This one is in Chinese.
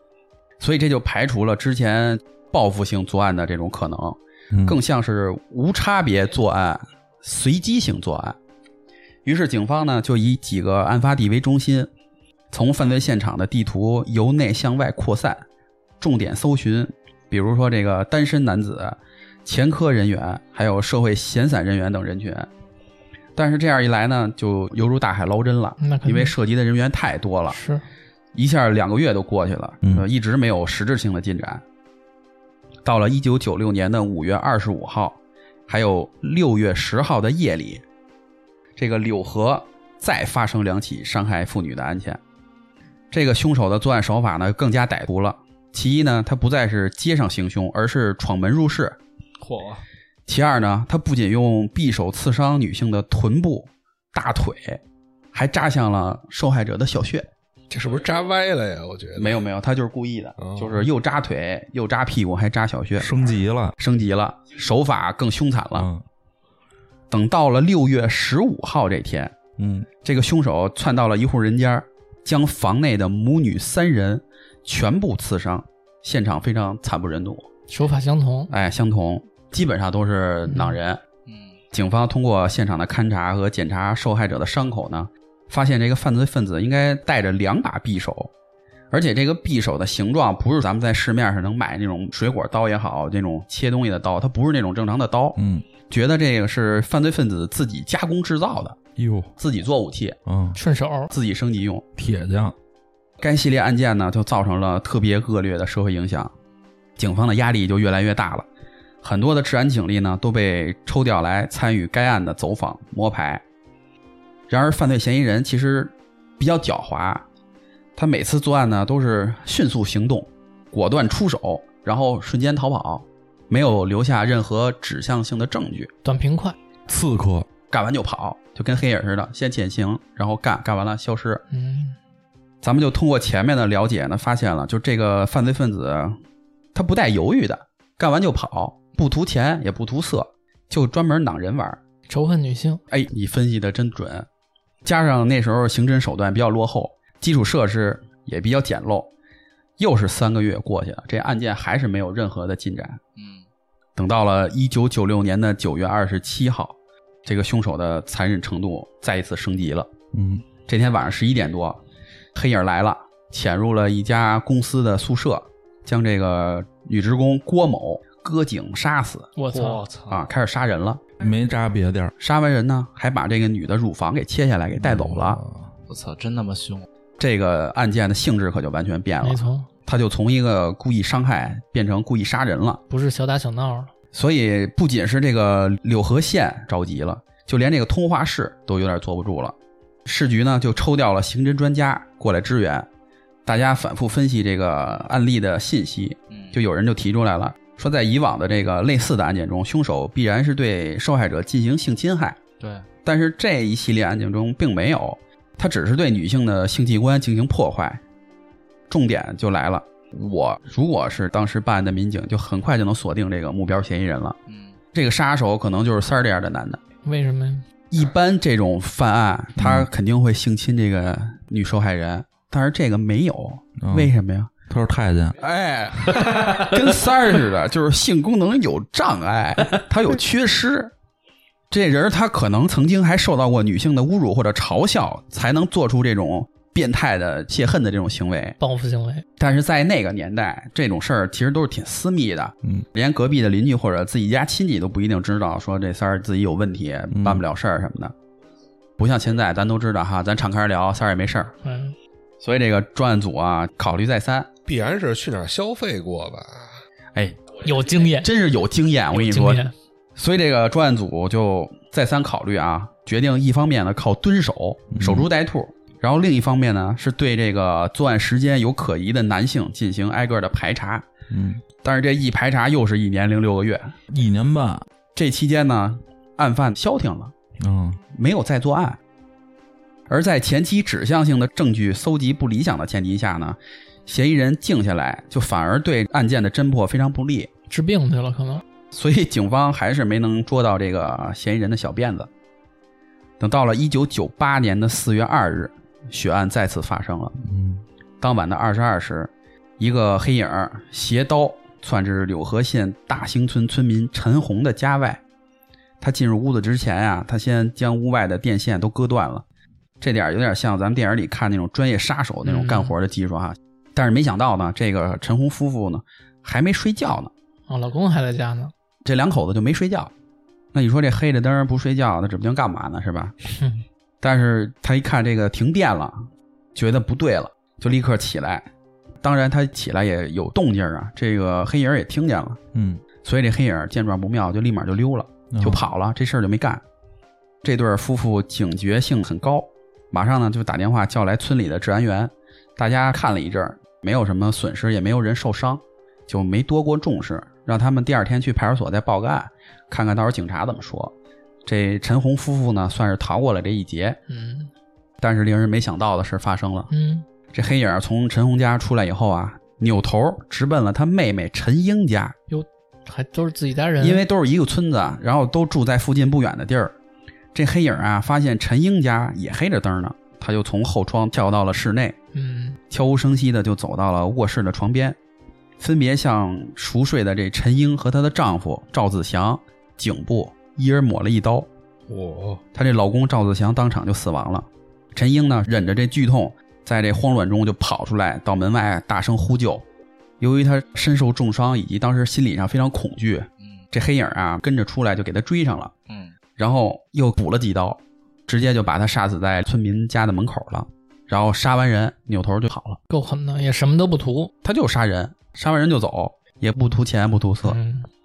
所以这就排除了之前报复性作案的这种可能，嗯更像是无差别作案、随机性作案。于是警方呢就以几个案发地为中心，从犯罪现场的地图由内向外扩散，重点搜寻，比如说这个单身男子、前科人员，还有社会闲散人员等人群。但是这样一来呢，就犹如大海捞针了，那肯定因为涉及的人员太多了，是一下两个月都过去了，嗯呃一直没有实质性的进展。到了一九九六年的五月二十五号，还有六月十号的夜里，这个柳河再发生两起伤害妇女的案件。这个凶手的作案手法呢更加歹毒了。其一呢，他不再是街上行凶，而是闯门入室。嚯，其二呢，他不仅用匕首刺伤女性的臀部、大腿，还扎向了受害者的小穴。这是不是扎歪了呀？我觉得没有没有，他就是故意的，哦就是又扎腿又扎屁股，还扎小穴，升级了，升级了，手法更凶残了。嗯等到了六月十五号这天，嗯，这个凶手窜到了一户人家，将房内的母女三人全部刺伤，现场非常惨不忍睹。手法相同，哎，相同，基本上都是囊人。嗯，警方通过现场的勘查和检查受害者的伤口呢，发现这个犯罪分子应该带着两把匕首，而且这个匕首的形状不是咱们在市面上能买那种水果刀也好，这种切东西的刀，它不是那种正常的刀，嗯，觉得这个是犯罪分子自己加工制造的，哟，自己做武器，嗯，顺手自己升级用。铁匠，该系列案件呢，就造成了特别恶劣的社会影响，警方的压力就越来越大了。很多的治安警力呢，都被抽调来参与该案的走访摸排。然而，犯罪嫌疑人其实比较狡猾，他每次作案呢都是迅速行动，果断出手，然后瞬间逃跑，没有留下任何指向性的证据，短平快，刺客，干完就跑，就跟黑影似的，先潜行，然后干，干完了消失。嗯，咱们就通过前面的了解呢，发现了，就这个犯罪分子，他不带犹豫的，干完就跑，不图钱也不图色，就专门囊人玩儿。仇恨女性，哎，你分析的真准，加上那时候刑侦手段比较落后，基础设施也比较简陋，又是三个月过去了，这案件还是没有任何的进展。嗯，等到了一九九六年的九月二十七号，这个凶手的残忍程度再一次升级了。嗯这天晚上十一点多，黑影来了，潜入了一家公司的宿舍，将这个女职工郭某割颈杀死我操我，操啊，！开始杀人了。哦没扎别地儿，杀完人呢，还把这个女的乳房给切下来，给带走哦了。我操，真那么凶？这个案件的性质可就完全变了没，错，他就从一个故意伤害变成故意杀人了。不是小打小闹了，所以不仅是这个柳河县着急了，就连这个通化市都有点坐不住了。市局呢就抽调了刑侦专家过来支援，大家反复分析这个案例的信息，嗯，就有人就提出来了，说在以往的这个类似的案件中，凶手必然是对受害者进行性侵害，对，但是这一系列案件中并没有，他只是对女性的性器官进行破坏。重点就来了，我如果是当时办案的民警，就很快就能锁定这个目标嫌疑人了。嗯，这个杀手可能就是三儿这样的男的。为什么呀？一般这种犯案，他肯定会性侵这个女受害人，但是这个没有，嗯为什么呀？他是太监， 哎，跟三儿似的，就是性功能有障碍，他有缺失。这人儿他可能曾经还受到过女性的侮辱或者嘲笑，才能做出这种变态的泄恨的这种行为。报复行为，但是在那个年代，这种事儿其实都是挺私密的，嗯，连隔壁的邻居或者自己家亲戚都不一定知道，说这三儿自己有问题，嗯办不了事儿什么的。不像现在，咱都知道哈，咱敞开聊，三儿也没事儿。嗯，所以这个专案组啊，考虑再三，必然是去哪儿消费过吧？哎，有经验，真是有经验，我跟你有经说。验，所以这个专案组就再三考虑啊，决定一方面呢靠蹲守嗯守株待兔，然后另一方面呢是对这个作案时间有可疑的男性进行挨个的排查。嗯，但是这一排查又是一年零六个月，一年半，这期间呢，案犯消停了，嗯没有再作案。而在前期指向性的证据搜集不理想的前提下呢，嫌疑人静下来，就反而对案件的侦破非常不利。治病去了，可能所以警方还是没能捉到这个嫌疑人的小辫子。等到了一九九八年的四月二日，血案再次发生了。嗯，当晚的二十二时，一个黑影儿携刀窜至柳河县大兴村村民陈红的家外。他进入屋子之前啊，他先将屋外的电线都割断了，这点儿有点像咱们电影里看那种专业杀手那种干活的技术哈、但是没想到呢，这个陈红夫妇呢还没睡觉呢，啊，老公还在家呢，这两口子就没睡觉。那你说这黑着灯儿不睡觉，那指不定干嘛呢，是吧？哼， 但是他一看这个停电了，觉得不对了，就立刻起来。当然，他起来也有动静啊，这个黑影儿也听见了，嗯，所以这黑影儿见状不妙，就立马就溜了，然后就，跑了，这事儿就没干。这对夫妇警觉性很高，马上呢就打电话叫来村里的治安员，大家看了一阵儿，没有什么损失，也没有人受伤，就没多过重视，让他们第二天去派出所再报个案，看看到时候警察怎么说。这陈红夫妇呢，算是逃过了这一劫。嗯但是令人没想到的事发生了，嗯，这黑影儿从陈红家出来以后啊，扭头直奔了他妹妹陈英家，还都是自己家人，因为都是一个村子，然后都住在附近不远的地儿。这黑影儿啊，发现陈英家也黑着灯呢，他就从后窗跳到了室内，嗯悄无声息的就走到了卧室的床边，分别向熟睡的这陈英和她的丈夫赵子祥颈部一人抹了一刀。哦我她这老公赵子祥当场就死亡了。陈英呢，忍着这剧痛，在这慌乱中就跑出来，到门外大声呼救。由于她身受重伤，以及当时心理上非常恐惧，嗯这黑影啊跟着出来就给她追上了，嗯，然后又补了几刀，直接就把她杀死在村民家的门口了。然后杀完人，扭头就跑了。够狠的，也什么都不图，他就杀人，杀完人就走，也不图钱不图色。嗯